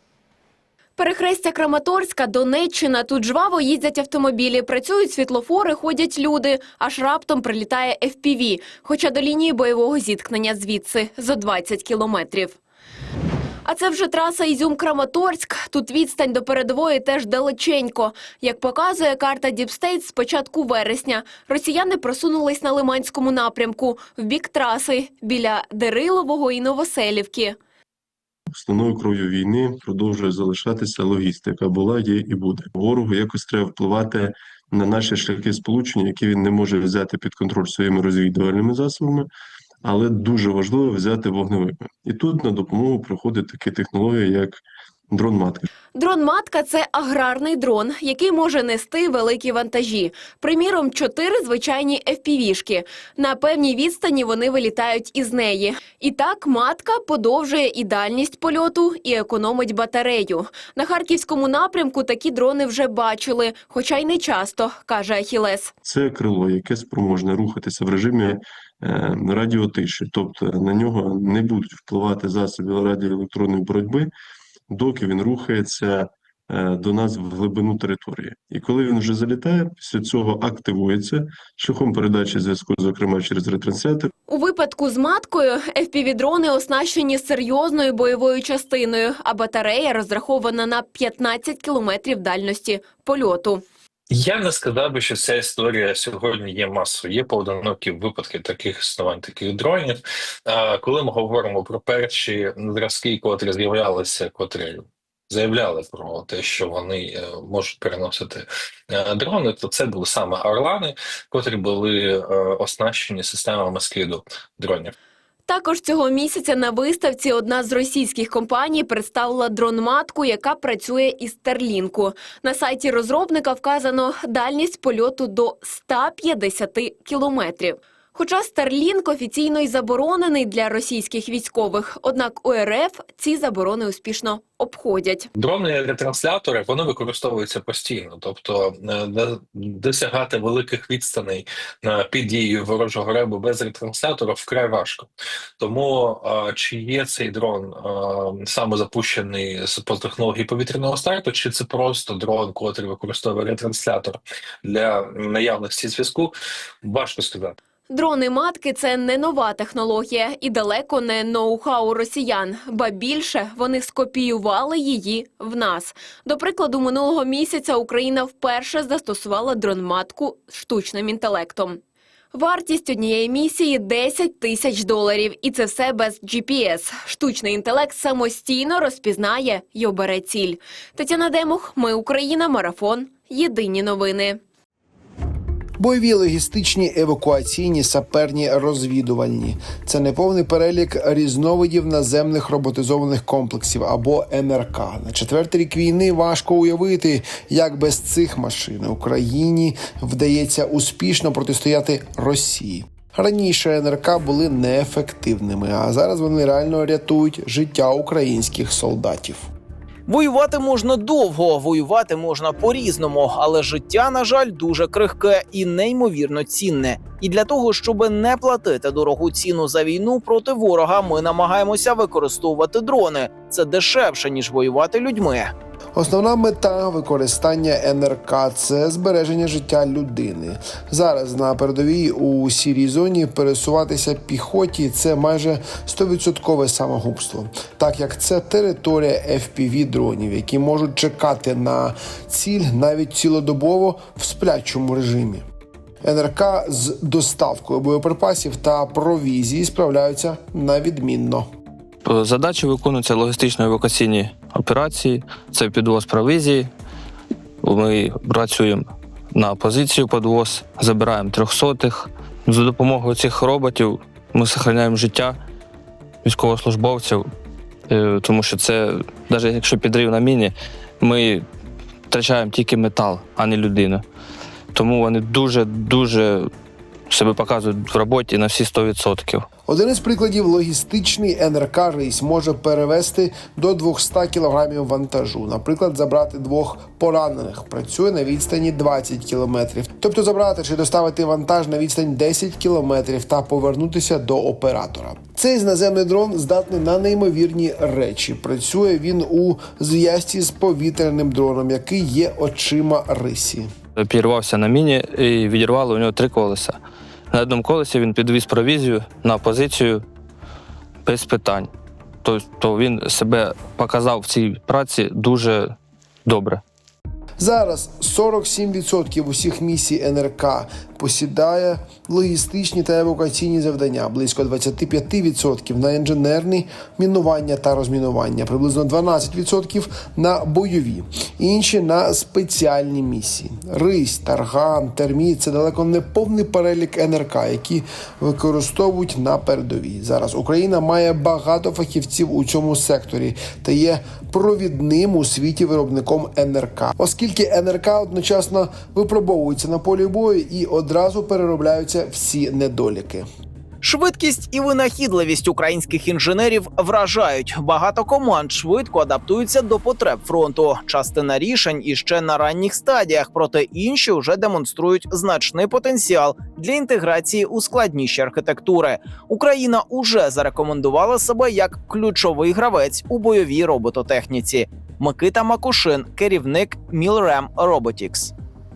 Перехрестя Краматорська, Донеччина. Тут жваво їздять автомобілі, працюють світлофори, ходять люди. Аж раптом прилітає FPV, хоча до лінії бойового зіткнення звідси зо 20 кілометрів. А це вже траса Ізюм-Краматорськ. Тут відстань до передової теж далеченько. Як показує карта Діпстейт, з початку вересня росіяни просунулись на Лиманському напрямку в бік траси біля Дерилового і Новоселівки. Основною кров'ю війни продовжує залишатися логістика. Була, є і буде. Ворогу якось треба впливати на наші шляхи сполучення, які він не може взяти під контроль своїми розвідувальними засобами, але дуже важливо взяти вогневими. І тут на допомогу приходить такі технології, як дрон-матка. Дрон-матка – це аграрний дрон, який може нести великі вантажі. Приміром, чотири звичайні FPV-шки. На певній відстані вони вилітають із неї. І так матка подовжує і дальність польоту, і економить батарею. На харківському напрямку такі дрони вже бачили, хоча й не часто, каже Ахілес. Це крило, яке спроможне рухатися в режимі е, радіотиші, тобто на нього не будуть впливати засоби радіоелектронної боротьби, доки він рухається е, до нас в глибину території. І коли він вже залітає, після цього активується шляхом передачі зв'язку, зокрема через ретранслятор. У випадку з маткою FPV-дрони оснащені серйозною бойовою частиною, а батарея розрахована на 15 кілометрів дальності польоту. Я не сказав би, що ця історія сьогодні є масою. Є поодинокі випадки таких існувань, таких дронів. А коли ми говоримо про перші зразки, котрі з'являлися, котрі заявляли про те, що вони е, можуть переносити е, дрони, то це були саме орлани, котрі були е, оснащені системами скиду дронів. Також цього місяця на виставці одна з російських компаній представила дрон-матку, яка працює із Старлінку. На сайті розробника вказано дальність польоту до 150 кілометрів. Хоча Старлінк офіційно й заборонений для російських військових, однак у РФ ці заборони успішно обходять. Дрони ретранслятори вони використовуються постійно, тобто е, досягати великих відстаней під дією ворожого ребу без ретранслятора вкрай важко. Тому чи є цей дрон е, саме запущений з технології повітряного старту, чи це просто дрон, котрий використовує ретранслятор для наявності зв'язку, важко сказати. Дрони матки це не нова технологія і далеко не ноу-хау росіян, ба більше вони скопіювали її в нас. До прикладу, минулого місяця Україна вперше застосувала дрон-матку штучним інтелектом. Вартість однієї місії 10 тисяч доларів, і це все без GPS. Штучний інтелект самостійно розпізнає й обере ціль. Тетяна Демух, ми Україна, марафон. Єдині новини. Бойові логістичні, евакуаційні, саперні, розвідувальні це неповний перелік різновидів наземних роботизованих комплексів або НРК. На четвертий рік війни важко уявити, як без цих машин Україні вдається успішно протистояти Росії. Раніше НРК були неефективними, а зараз вони реально рятують життя українських солдатів. Воювати можна довго, воювати можна по-різному, але життя, на жаль, дуже крихке і неймовірно цінне. І для того, щоб не платити дорогу ціну за війну проти ворога, ми намагаємося використовувати дрони. Це дешевше ніж воювати людьми. Основна мета використання НРК це збереження життя людини. Зараз на передовій у сірій зоні пересуватися піхоті це майже 100% самогубство, так як це територія fpv дронів, які можуть чекати на ціль навіть цілодобово в сплячому режимі. НРК з доставкою боєприпасів та провізії справляються на відмінно. Задачі виконуються логістично-евакуаційні операції, це підвоз провізії. Ми працюємо на позицію підвоз, забираємо трьохсотих. За допомогою цих роботів ми зберігаємо життя військовослужбовців, е, тому що це, навіть якщо підрив на міні, ми втрачаємо тільки метал, а не людину. Тому вони дуже-дуже себе показують в роботі на всі 100%. Один із прикладів логістичний НРК рейс може перевести до 200 кілограмів вантажу. Наприклад, забрати двох поранених працює на відстані 20 кілометрів. Тобто забрати чи доставити вантаж на відстань 10 кілометрів та повернутися до оператора. Цей наземний дрон здатний на неймовірні речі. Працює він у зв'язці з повітряним дроном, який є очима рисі. Підірвався на міні і відірвало у нього три колеса. На одному колесі він підвіз провізію на позицію без питань. Тобто він себе показав в цій праці дуже добре. Зараз 47% усіх місій НРК посідає логістичні та евакуаційні завдання, близько 25% на інженерні мінування та розмінування, приблизно 12% на бойові, інші на спеціальні місії. Рись, тарган, терміт це далеко не повний перелік НРК, які використовують на передовій. Зараз Україна має багато фахівців у цьому секторі та є провідним у світі виробником НРК, оскільки НРК одночасно випробовуються на полі бою і одразу переробляються всі недоліки. Швидкість і винахідливість українських інженерів вражають. Багато команд швидко адаптуються до потреб фронту. Частина рішень іще на ранніх стадіях, проте інші вже демонструють значний потенціал для інтеграції у складніші архітектури. Україна уже зарекомендувала себе як ключовий гравець у бойовій робототехніці. Микита Макушин, керівник Milrem Robotics.